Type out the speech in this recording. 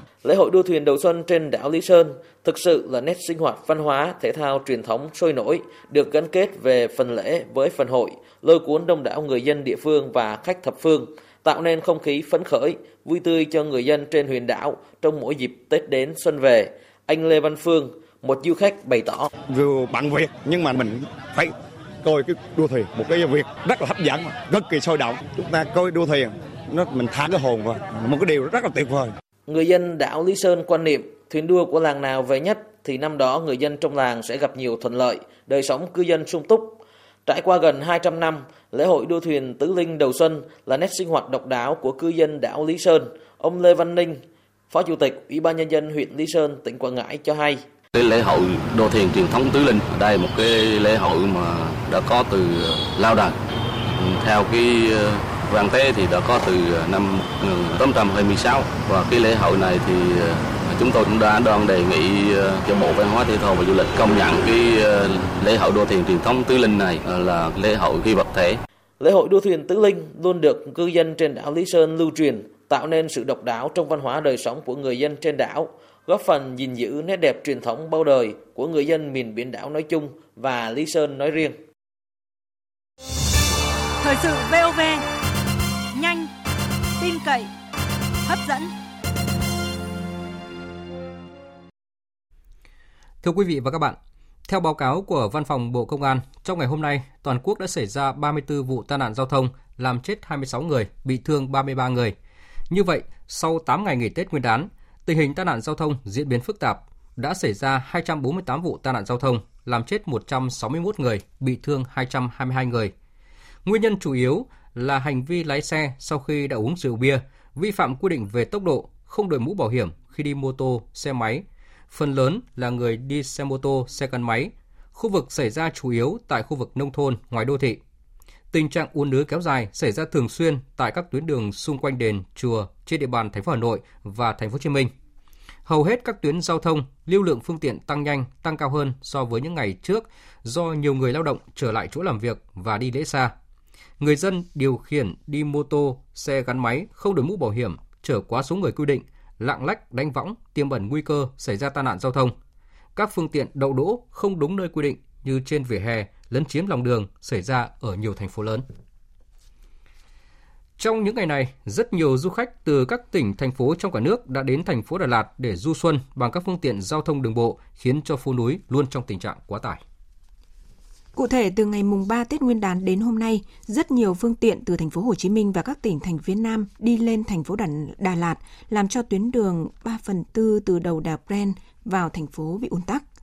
Lễ hội đua thuyền đầu xuân trên đảo Lý Sơn thực sự là nét sinh hoạt văn hóa, thể thao truyền thống sôi nổi, được gắn kết về phần lễ với phần hội, lôi cuốn đông đảo người dân địa phương và khách thập phương, tạo nên không khí phấn khởi, vui tươi cho người dân trên huyền đảo trong mỗi dịp Tết đến xuân về. Anh Lê Văn Phương, một du khách bày tỏ. Dù bạn Việt nhưng mà mình phải coi cái đua thuyền một cái việc rất là hấp dẫn, rất kỳ sôi động. Chúng ta coi đua thuyền nó mình thả cái hồn vào một cái điều rất là tuyệt vời Người dân đảo Lý Sơn quan niệm thuyền đua của làng nào về nhất thì năm đó người dân trong làng sẽ gặp nhiều thuận lợi, đời sống cư dân sung túc. Trải qua gần 200 năm, lễ hội đua thuyền Tứ Linh đầu xuân là nét sinh hoạt độc đáo của cư dân đảo Lý Sơn. Ông Lê Văn Ninh, Phó Chủ tịch Ủy ban Nhân dân huyện Lý Sơn, tỉnh Quảng Ngãi cho hay. Cái lễ hội đua thuyền truyền thống Tứ Linh, đây là một cái lễ hội mà đã có từ lao đời. Ừ, theo cái ờ, văn Tế thì đã có từ ờ, năm 1826 và cái lễ hội này thì ờ, chúng tôi cũng đã đoan đề nghị cho Bộ Văn hóa Thể thao và Du lịch công nhận cái lễ hội đua thuyền truyền thống Tứ Linh này là lễ hội phi vật thể. Lễ hội đua thuyền Tứ Linh luôn được cư dân trên đảo Lý Sơn lưu truyền, tạo nên sự độc đáo trong văn hóa đời sống của người dân trên đảo, góp phần gìn giữ nét đẹp truyền thống bao đời của người dân miền biển đảo nói chung và Lý Sơn nói riêng. Thời sự VOV nhanh, tin cậy, hấp dẫn. Thưa quý vị và các bạn, theo báo cáo của Văn phòng Bộ Công an, trong ngày hôm nay, toàn quốc đã xảy ra 34 vụ tai nạn giao thông, làm chết 26 người, bị thương 33 người. Như vậy, sau 8 ngày nghỉ Tết Nguyên đán, tình hình tai nạn giao thông diễn biến phức tạp, đã xảy ra 248 vụ tai nạn giao thông, làm chết 161 người, bị thương 222 người. Nguyên nhân chủ yếu là hành vi lái xe sau khi đã uống rượu bia, vi phạm quy định về tốc độ, không đội mũ bảo hiểm khi đi mô tô, xe máy. Phần lớn là người đi xe mô tô, xe gắn máy. Khu vực xảy ra chủ yếu tại khu vực nông thôn, ngoài đô thị. Tình trạng ùn ứ kéo dài xảy ra thường xuyên tại các tuyến đường xung quanh đền, chùa trên địa bàn thành phố Hà Nội và thành phố Hồ Chí Minh. Hầu hết các tuyến giao thông, lưu lượng phương tiện tăng nhanh, tăng cao hơn so với những ngày trước do nhiều người lao động trở lại chỗ làm việc và đi lễ xa. Người dân điều khiển đi mô tô, xe gắn máy không đội mũ bảo hiểm, trở quá số người quy định, lạng lách đánh võng, tiềm ẩn nguy cơ xảy ra tai nạn giao thông. Các phương tiện đậu đỗ không đúng nơi quy định như trên vỉa hè, lấn chiếm lòng đường xảy ra ở nhiều thành phố lớn. Trong những ngày này, rất nhiều du khách từ các tỉnh, thành phố trong cả nước đã đến thành phố Đà Lạt để du xuân bằng các phương tiện giao thông đường bộ, khiến cho phố núi luôn trong tình trạng quá tải. Cụ thể, từ ngày mùng 3 Tết Nguyên đán đến hôm nay, rất nhiều phương tiện từ thành phố Hồ Chí Minh và các tỉnh thành phía Nam đi lên thành phố Đà, Đà Lạt, làm cho tuyến đường 3 phần 4 từ đầu đèo Bren vào thành phố bị ùn tắc.